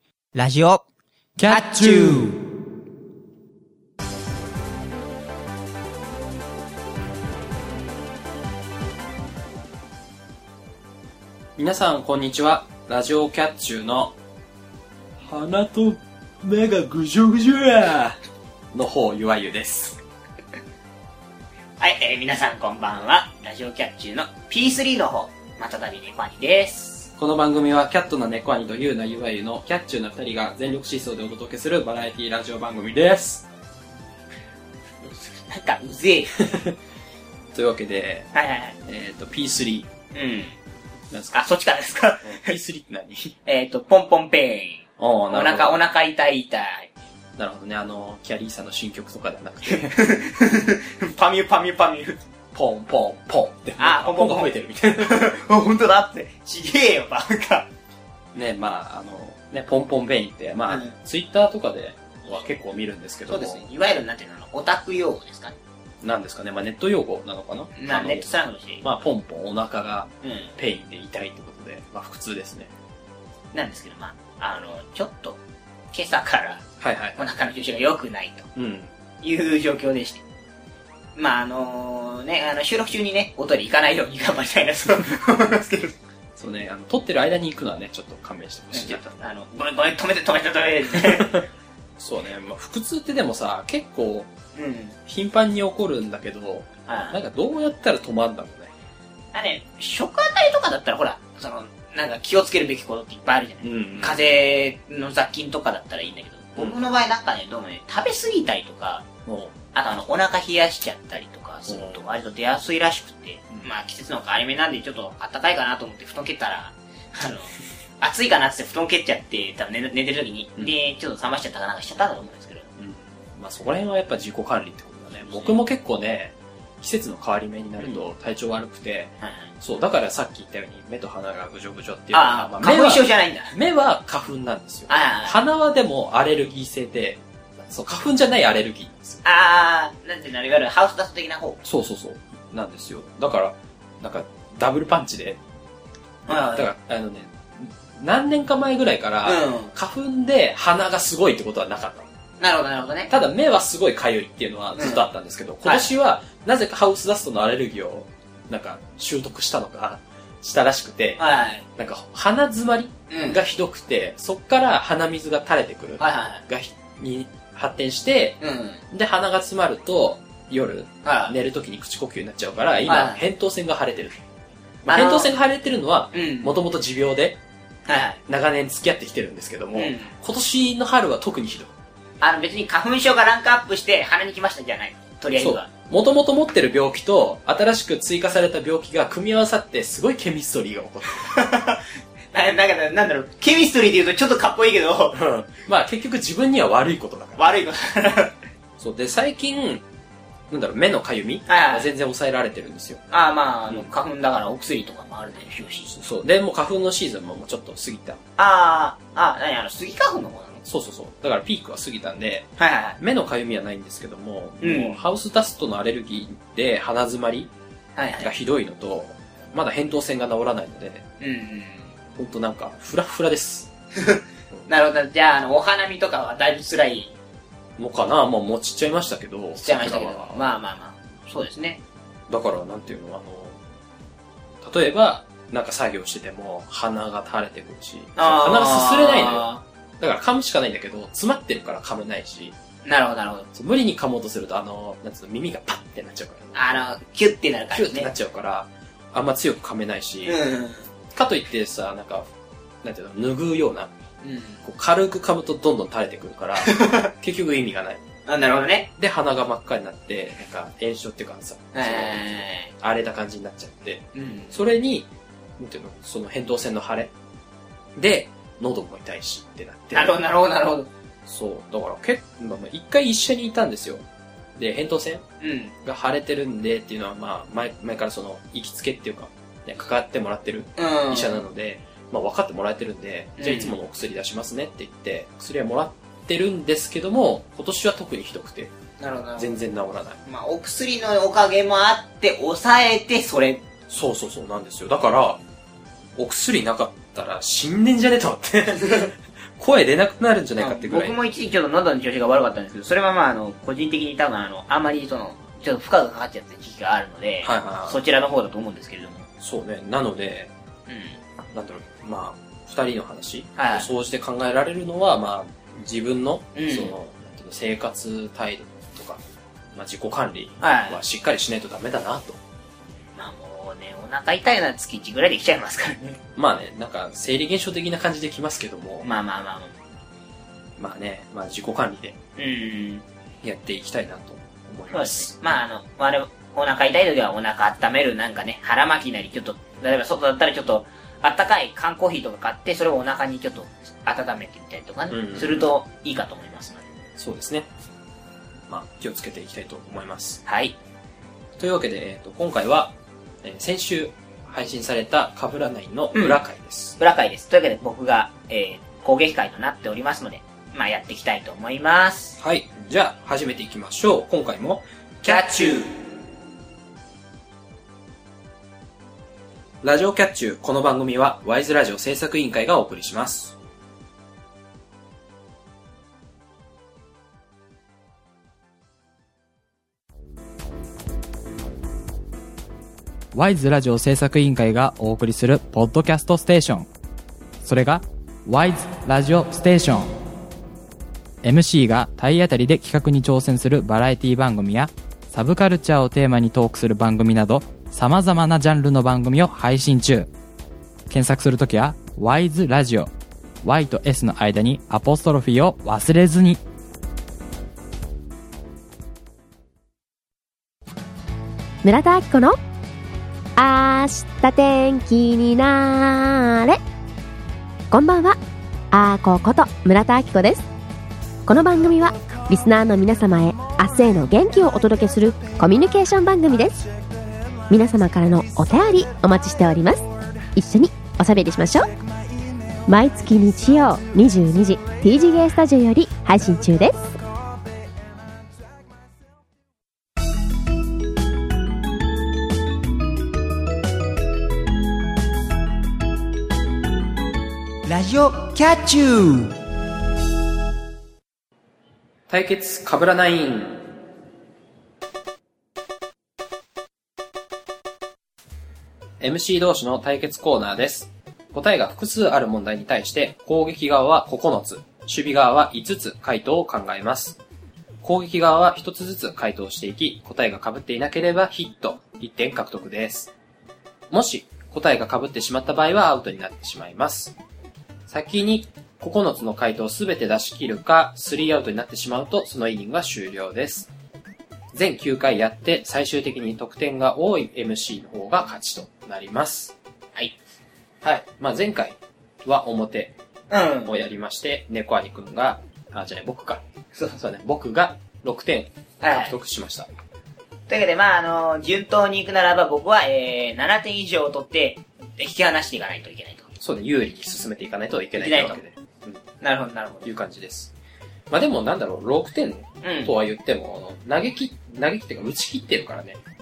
ラジオ、キャッチュー皆さんこんにちはラジオキャッチューの鼻と目がぐじょぐじょやの方ゆわゆですはい、えー皆さんこんばんは。ラジオキャッチューの P3 の方、またたびネコアニです。この番組はキャットな猫兄とゆうなゆわゆのキャッチューな二人が全力疾走でお届けするバラエティラジオ番組ですなんか、うぜえ。というわけではいはいはい。えっ、と P3 うん。なんですあ、かそっちからですか P3 って何えっと、ポンポンペおーイン。おなるほ腹、どお腹痛い痛い。なるほどねあのキャリーさんの新曲とかではなくてパミュパミュパミュ。 ポンポンポンってあーポンポンが増えてるみたいなあ、 ほんとだって。ちげえよ、バカ。ねまああのねポンポンベインってまあ、うんツイッターとかでは結構見るんですけどそもうですね。いわゆる、なんていうの、オタク用語ですかね。なんですかね、まあ、ネット用語なのかななあのネットスラングとして。まあ、ポンポンお腹がうん。ペインで痛いってことで、まあ、腹痛ですね。なんですけど、まあ、あの、ちょっと、今朝からはいはい。お腹の調子が良くないと。うん。いう状況でして。まああのね、あの収録中にね、おトイレ行かないように頑張りたいなと思いますけど。そうね、あの、撮ってる間に行くのはね、ちょっと勘弁してほしいちょなっ。と、あの、ごめんごめん、止めて止め て止めて。そうね、まあ、腹痛ってでもさ、結構うん。頻繁に起こるんだけど、あなんかどうやったら止まんだろうね。あね、食あたりとかだったらほら、その、なんか気をつけるべきことっていっぱいあるじゃない。うん、風邪の雑菌とかだったらいいんだけど、うん僕の場合なんかね、どうもね、食べ過ぎたりとか、もあとあの、お腹冷やしちゃったりとかすると割と出やすいらしくて、うんまあ季節の変わり目なんでちょっと暖かいかなと思って布団蹴っ たら、あの、暑いかなって布団蹴っちゃって、多分寝寝てる時に、うんで、ちょっと冷ましちゃったかなんかしちゃったんだと思うんですけど、う、うん。まあ、そこら辺はやっぱ自己管理ってことだね。僕も結構ね、季節の変わり目になると体調悪くて、はいそう、だからさっき言ったように目と鼻がぐじょぐじょっていうのはああ、花粉症じゃないんだ。目は花粉なんですよ。ああ、鼻はでもアレルギー性で、そう、花粉じゃないアレルギーなんですよ。ああ、なんていうの、いわゆるハウスダスト的な方。そうそうそう。なんですよ。だから、なんか、ダブルパンチで。あだから、あのね、何年か前ぐらいから、う花粉で鼻がすごいってことはなかったの。ん。なるほど、なるほどね。ただ目はすごい痒いっていうのはずっとあったんですけど、今年は、なぜかハウスダストのアレルギーを、なんか、習得したのか、したらしくて、はい。なんか、鼻詰まりうん。がひどくて、そっから鼻水が垂れてくる。はいはがひ、に発展して、いはい。うん。で、鼻が詰まると、夜、はい。寝るときに口呼吸になっちゃうから、は今、い扁桃腺が腫れてる。まああ扁の桃腺が腫れてるのは、うん。もともと持病で、はいはい。長年付き合ってきてるんですけども、うん。今年の春は特にひどい。あの別に花粉症がランクアップして鼻に来ましたんじゃないとりあえずは。もともと持ってる病気と、新しく追加された病気が組み合わさって、すごいケミストリーが起こな、なんか、なんだろう、ケミストリーで言うとちょっとかっこいいけど、 る。まあ、結局自分には悪いことだから。悪いこと。そう。で、最近、なんだろう、目のかゆみはいはい全然抑えられてるんですよ。ああ、まあ、あうの、ん花粉だからお薬とかもあるでしょうし。そう。で、もう花粉のシーズンももうちょっと過ぎた。ああ、ああ、何あの、スギ花粉の方なのそうそうそう。だからピークは過ぎたんで、はいはいはい。目のかゆみはないんですけども、うんもうハウスダストのアレルギーで鼻詰まりはいはがい。ひどいのと、まだ扁桃腺が治らないので、うんうん。ほんとなんか、フラフラです。なるほど。じゃあ、あの、お花見とかはだいぶ辛い、もうかな、もうもうちっちゃいましたけど。しちゃいましたけど。桜はまあまあまあ。そうですね。だから、なんていうの、あの、例えば、なんか作業してても、鼻が垂れてくるし、あー鼻がすすれないのよ。だから噛むしかないんだけど、詰まってるから噛めないし、なるほど、なるほど。そう無理に噛もうとすると、あの、なんつうの、耳がパッてなっちゃうから。あの、キュッてなるかキュらッてなっね。ちゃうから、あんま強く噛めないし、うんかといってさ、なんか、なんていうの、拭うような、うん。うん。こう軽く噛むとどんどん垂れてくる から、結局意味がない。あ、なるほどね。で、鼻が真っ赤になって、なんか炎症っていうかさ、はいはいはい。荒れた感じになっちゃって、うん。それに、なんていうの、その扁桃腺の腫れで、喉も痛いしってなって。なるほど、なるほど、なるほど。そう。だから結構、まあまあ一回一緒にいたんですよ。で、扁桃腺うん。が腫れてるんでっていうのは、まあ、前、前からその、行きつけっていうか、ね、かかってもらってるうん。医者なので、まあ、分かってもらえてるんで、うんじゃあいつものお薬出しますねって言って、薬はもらってるんですけども、今年は特にひどくて、なるほどなるほど。全然治らない。まあ、お薬のおかげもあって、抑えて、それ。そうそうそうなんですよ。だから、お薬なかっったら死んでんじゃねえと思って。 声出なくなるんじゃないかってぐらい。僕も一時期ちょっと喉の調子が悪かったんですけど、それはまああの、個人的に多分あの、あまりその、ちょっと負荷がかかっちゃった時期があるので、はいはいはいそちらの方だと思うんですけれども。そうね。なので、うん。なんだろう、まあ、二人の話、はいお掃除で考えられるのは、まあ、自分の、うんその、なんていうの生活態度とか、まあ、自己管理はい。はしっかりしないとダメだなと。まあもうね、お腹痛いのは月1ぐらいで来ちゃいますからね。まあね、なんか、生理現象的な感じできますけども、まあまあまあまあ。まあね、まあ、自己管理でうん。やっていきたいなと思いそうま。ですす。まああの、我々お腹痛い時はお腹温めるなんかね、腹巻きなり、ちょっと、例えば外だったらちょっと、あったかい缶コーヒーとか買って、それをお腹にちょっと温めてみたりとかね、うんうんするといいかと思いますので。そうですね。まあ、気をつけていきたいと思います。はい。というわけで、えー、と今回は、えー先週配信されたかぶらないの裏回です、裏会です。というわけで僕が、えー、攻撃会となっておりますので、まあやっていきたいと思います。はいじゃあ始めていきましょう今回もキャッチューラジオキャッチューこの番組はワイズラジオ制作委員会がお送りしますワイズラジオ制作委員会がお送りするポッドキャストステーション。それが、ワイズラジオステーション。MC が体当たりで企画に挑戦するバラエティ番組や、サブカルチャーをテーマにトークする番組など、様々なジャンルの番組を配信中。検索するときは、ワイズラジオ。Y と S の間にアポストロフィーを忘れずに。村田明子の明日天気になーれこんばんはあーここと村田明子ですこの番組はリスナーの皆様へ明日への元気をお届けするコミュニケーション番組です皆様からのお便りお待ちしております一緒におしゃべりしましょう毎月日曜22時 TGA スタジオより配信中ですラジオキャッチュー対決かぶらないんMC 同士の対決コーナーです。答えが複数ある問題に対して、攻撃側は9つ、守備側は5つ回答を考えます。攻撃側は1つずつ回答していき、答えが被っていなければヒット、1点獲得です。もし、答えが被ってしまった場合はアウトになってしまいます。先に9つの回答をすべて出し切るか、3アウトになってしまうと、そのイニングは終了です。全9回やって、最終的に得点が多い MC の方が勝ちとなります。はい。はい。まあ、前回は表うんをやりまして、猫兄くんが、あ、じゃない、僕か。そうそうね、僕が6点獲得しました。というわけで、まあ、あの、順当に行くならば、僕は、えー、7点以上を取って、引き離していかないといけないと。そうね、有利に進めていかないといけないいとけないいうとわけで、なるほど、なるほど。いう感じです。まあ、でもなんだろう、6点うんと。は言っても、あの投げき、投げきっていうか、打ち切ってるからね。